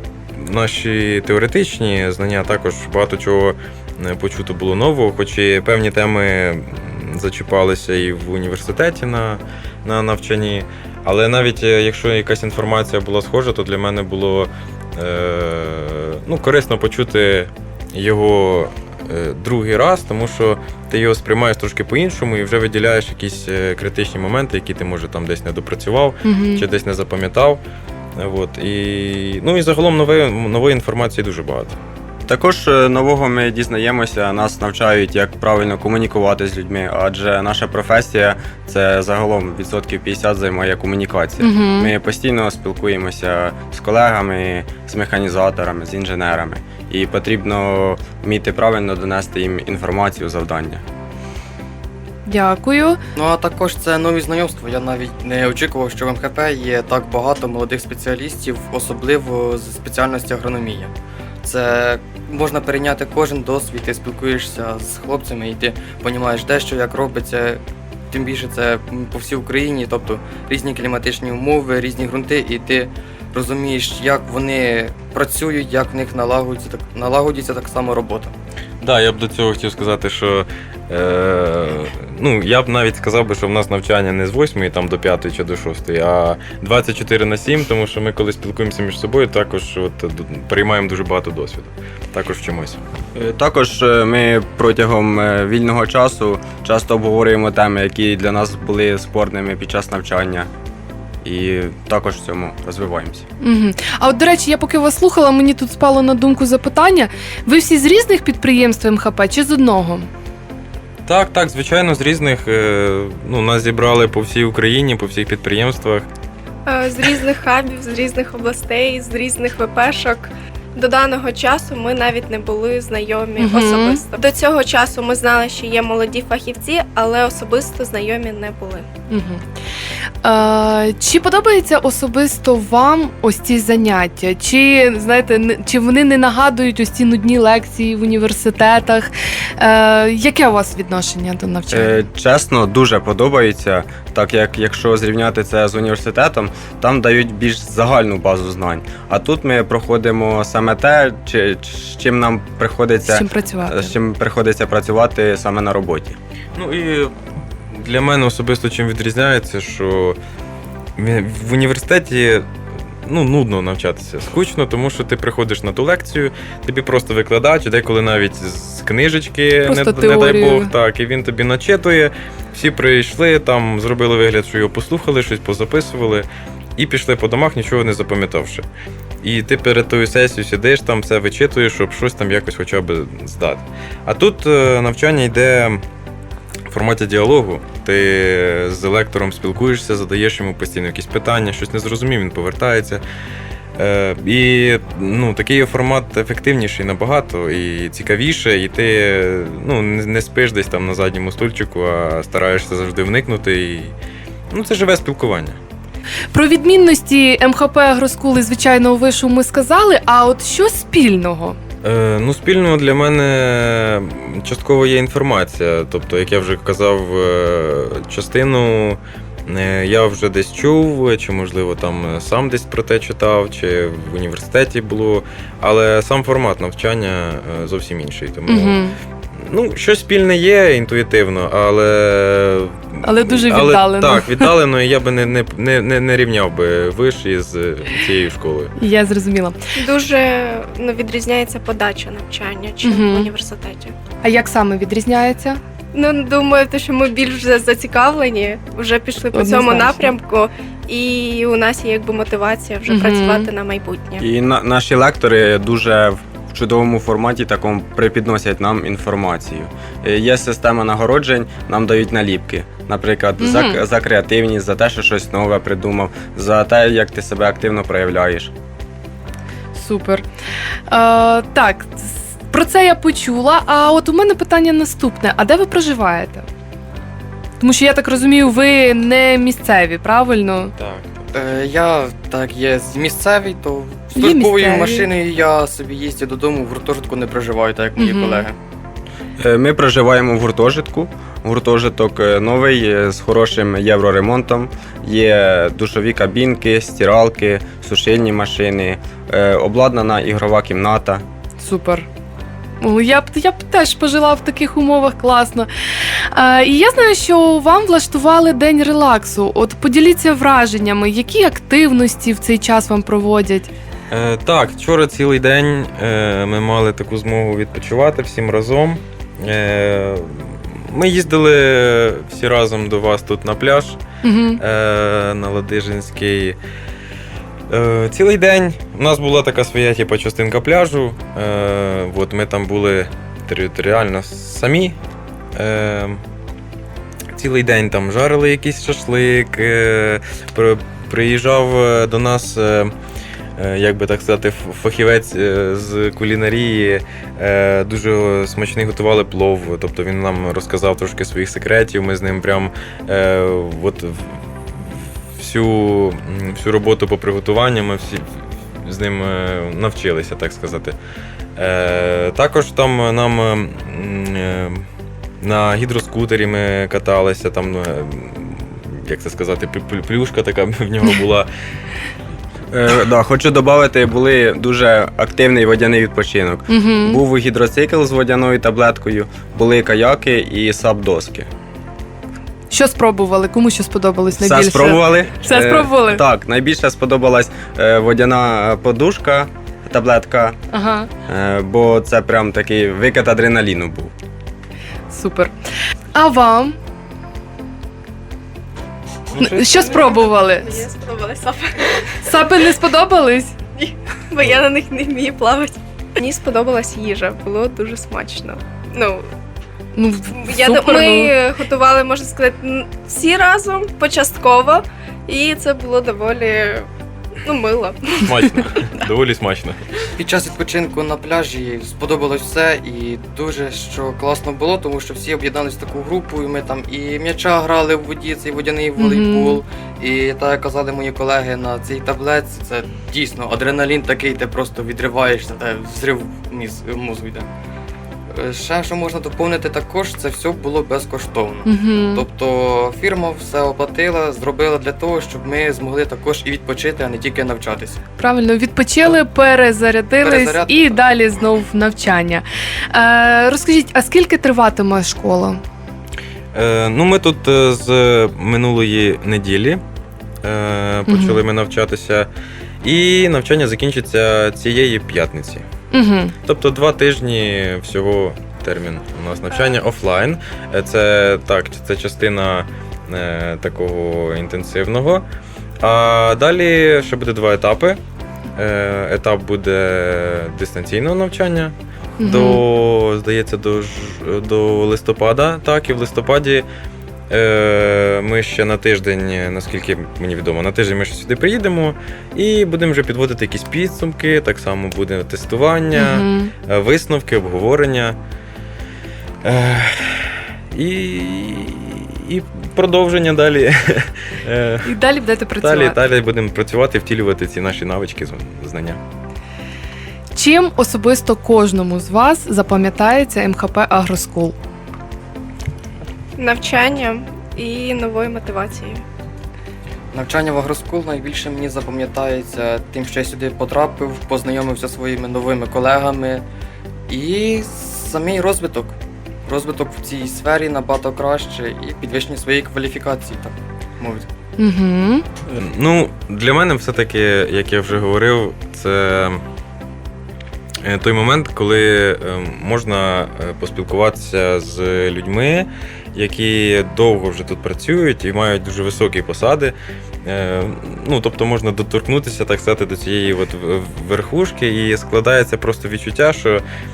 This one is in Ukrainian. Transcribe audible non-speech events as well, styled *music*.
наші теоретичні знання також багато чого е, почуто було нового, хоч і певні теми зачіпалися і в університеті на, на навчанні. Але навіть е, якщо якась інформація була схожа, то для мене було е, ну, корисно почути його е, другий раз, тому що ти його сприймаєш трошки по-іншому і вже виділяєш якісь критичні моменти, які ти може там десь не допрацював Угу. чи десь не запам'ятав. От, і, ну і загалом нової, нової інформації дуже багато. Також е, нового ми дізнаємося, нас навчають, як правильно комунікувати з людьми, адже наша професія це загалом відсотків 50 займає комунікація. Мгм. Ми постійно спілкуємося з колегами, з механізаторами, з інженерами, і потрібно вміти правильно донести їм інформацію, завдання. Дякую. Ну а також це нові знайомства. Я навіть не очікував, що в МХП є так багато молодих спеціалістів, особливо з спеціальності агрономія. Це можна перейняти кожен досвід, ти спілкуєшся з хлопцями, і ти розумієш, де що як робиться. Тим більше це по всій Україні, тобто різні кліматичні умови, різні ґрунти, і ти розумієш, як вони працюють, як в них налагодиться так, налагодиться так само робота. Да, я б до цього хотів сказати, що е, ну, я б навіть сказав би, що в нас навчання не з 8 там, до 5 чи до 6, а 24 на 7, тому що ми коли спілкуємося між собою, також от, приймаємо дуже багато досвіду. Також вчимося. Е, Також е, ми протягом е, вільного часу часто обговорюємо теми, які для нас були спорними під час навчання. І також в цьому розвиваємося. Угу. А от, до речі, я поки вас слухала, мені тут спало на думку запитання. Ви всі з різних підприємств МХП чи з одного? Так, так, звичайно, з різних. е, Ну, нас зібрали по всій Україні, по всіх підприємствах. Е, З різних хабів, з різних областей, з різних ВПшок. До даного часу ми навіть не були знайомі Мгм. особисто. До цього часу ми знали, що є молоді фахівці, але особисто знайомі не були. Угу. Е, чи подобається особисто вам ось ці заняття? Чи знаєте, не- чи вони не нагадують ось ці нудні лекції в університетах? Е, яке у вас відношення до навчання? Е, чесно, дуже подобається, так як якщо зрівняти це з університетом, там дають більш загальну базу знань. А тут ми проходимо саме те, чи, з чим нам З приходиться чим працювати? з чим приходиться працювати саме на роботі. Ну і для мене особисто чим відрізняється, що в в університеті ну, нудно навчатися. Скучно, тому що ти приходиш на ту лекцію, тобі просто викладач, деколи навіть з книжечки, не, не дай теорію. Бог, так, і він тобі начитує. Всі прийшли, там зробили вигляд, що його послухали, щось позаписували, і пішли по домах, нічого не запам'ятавши. І ти перед тою сесією сидиш, там все вичитуєш, щоб щось там якось хоча б здати. А тут е, навчання йде в форматі діалогу. Ти з лектором спілкуєшся, задаєш йому постійно якісь питання, щось не зрозумів, він повертається. Е, і ну, такий формат ефективніший набагато і цікавіше, і ти ну, не спиш десь там на задньому стульчику, а стараєшся завжди вникнути. І... Ну, це живе спілкування. Про відмінності МХП Агроскул і звичайного вишу ми сказали. А от що спільного? Е, ну, спільно для мене частково є інформація. Тобто, як я вже казав, е, частину е, я вже десь чув, чи, можливо, там е, сам десь про те читав, чи в університеті було. Але сам формат навчання зовсім інший. Тому Угу. ну, щось спільне є інтуїтивно, але. Але дуже віддалено. Так, *laughs* віддалено, і я би не, не, не, не, не рівняв би виш із е, цією школою. Я зрозуміла. Дуже ну, відрізняється подача навчання, чим Мгм. в університеті. А як саме відрізняється? Ну, думаю, те, що ми більш вже зацікавлені, вже пішли по Однозначно. цьому напрямку, і у нас є якби мотивація вже Мгм. працювати на майбутнє. І на, наші лектори дуже в чудовому форматі такому припідносять нам інформацію. Е, Є система нагороджень, нам дають наліпки. Наприклад, за, за креативність, за те, що щось нове придумав, за те, як ти себе активно проявляєш. Супер. Е, так, про це я почула. А от у мене питання наступне: а де ви проживаєте? Тому що я так розумію, ви не місцеві, правильно? Так. Е, я так є з місцевий, то службовою місцеві. машиною я собі їздю додому, в гуртожитку не проживаю, так як мої Мгм. колеги. Е, Ми проживаємо в гуртожитку. Гуртожиток е, новий е, з хорошим євроремонтом. Є душові кабінки, стиралки, сушильні машини, е, обладнана ігрова кімната. Супер. О, Я б я б теж пожила в таких умовах класно. А, і я знаю, що вам влаштували день релаксу. От поділіться враженнями, які активності в цей час вам проводять. Е, так, вчора цілий день е, ми мали таку змогу відпочивати всім разом. Е, ми їздили всі разом до вас тут на пляж Угу. е, на Ладижинський. Е, цілий день у нас була така своя типу, частинка пляжу. Е, от ми там були територіально самі. Е, цілий день там жарили якийсь шашлик. Е, при- приїжджав е, до нас. Е, Як би так сказати, фахівець е, з кулінарії е, дуже смачний готували плов. Тобто він нам розказав трошки своїх секретів. Ми з ним прям е, от всю, всю роботу по приготуванню ми всі з ним е, навчилися, так сказати. Е, також там нам е, е, на гідроскутері ми каталися, там, е, як це сказати, плю- плю- плюшка така в нього була. *laughs* Е, да, хочу додати, були дуже активний водяний відпочинок. Угу. Був гідроцикл з водяною таблеткою, були каяки і сап-доски. Що спробували? Кому що сподобалось Все найбільше? спробували. Все Е, спробували? Так, найбільше сподобалась е, водяна подушка, таблетка, Ага, е, бо це прям такий викид адреналіну був. супер. А вам? Що спробували? Я спробувала сапи, Сапи не сподобались? бо я на них не вмію плавати. Мені сподобалась їжа, було дуже смачно. Ну, Ну, я, супер, ми ну. готували, можна сказати, всі разом, початково, і це було доволі ну, мило. Смачно, доволі смачно. Під час відпочинку на пляжі сподобалось все і дуже що класно було, тому що всі об'єдналися в таку групу, і ми там і м'яча грали в воді, цей водяний волейбол. І так як казали мої колеги на цій таблетці, це дійсно адреналін такий, ти просто відриваєшся, та взрив міз, мозку йде. Е, Ще що можна доповнити також, це все було безкоштовно. Угу. Тобто фірма все оплатила, зробила для того, щоб ми змогли також і відпочити, а не тільки навчатися. Правильно, відпочили, перезарядились Перезарядка, і так. далі знов навчання. Е, розкажіть, а скільки триватиме школа? Е, ну, ми тут е, з минулої неділі е, почали Мгм. ми навчатися, і навчання закінчиться цієї п'ятниці. Угу. Тобто два тижні всього термін у нас навчання офлайн. Е, Це так, це частина е, такого інтенсивного. А далі ще буде два етапи. Е, етап буде дистанційного навчання до, здається, до, до листопада. Так, і в листопаді ми ще на тиждень, наскільки мені відомо, на тиждень ми ще сюди приїдемо і будемо вже підводити якісь підсумки. Так само буде тестування, е, висновки, обговорення. Е, і, і продовження далі. *laughs* Е, І далі будете працювати. Далі, далі будемо працювати, втілювати ці наші навички, знання. Чим особисто кожному з вас запам'ятається МХП Агроскул? Навчанням і новою мотивацією. Навчання в агроскул найбільше мені запам'ятається тим, що я сюди потрапив, познайомився зі своїми новими колегами і самий розвиток. Розвиток в цій сфері набагато краще і підвищення своєї кваліфікації, так мовити. Угу. Ну, для мене все-таки, як я вже говорив, це е, той момент, коли е, можна е, поспілкуватися з людьми, які довго вже тут працюють і мають дуже високі посади. Е, Ну, тобто можна доторкнутися, так сказати, до цієї от верхушки, і складається просто відчуття, що.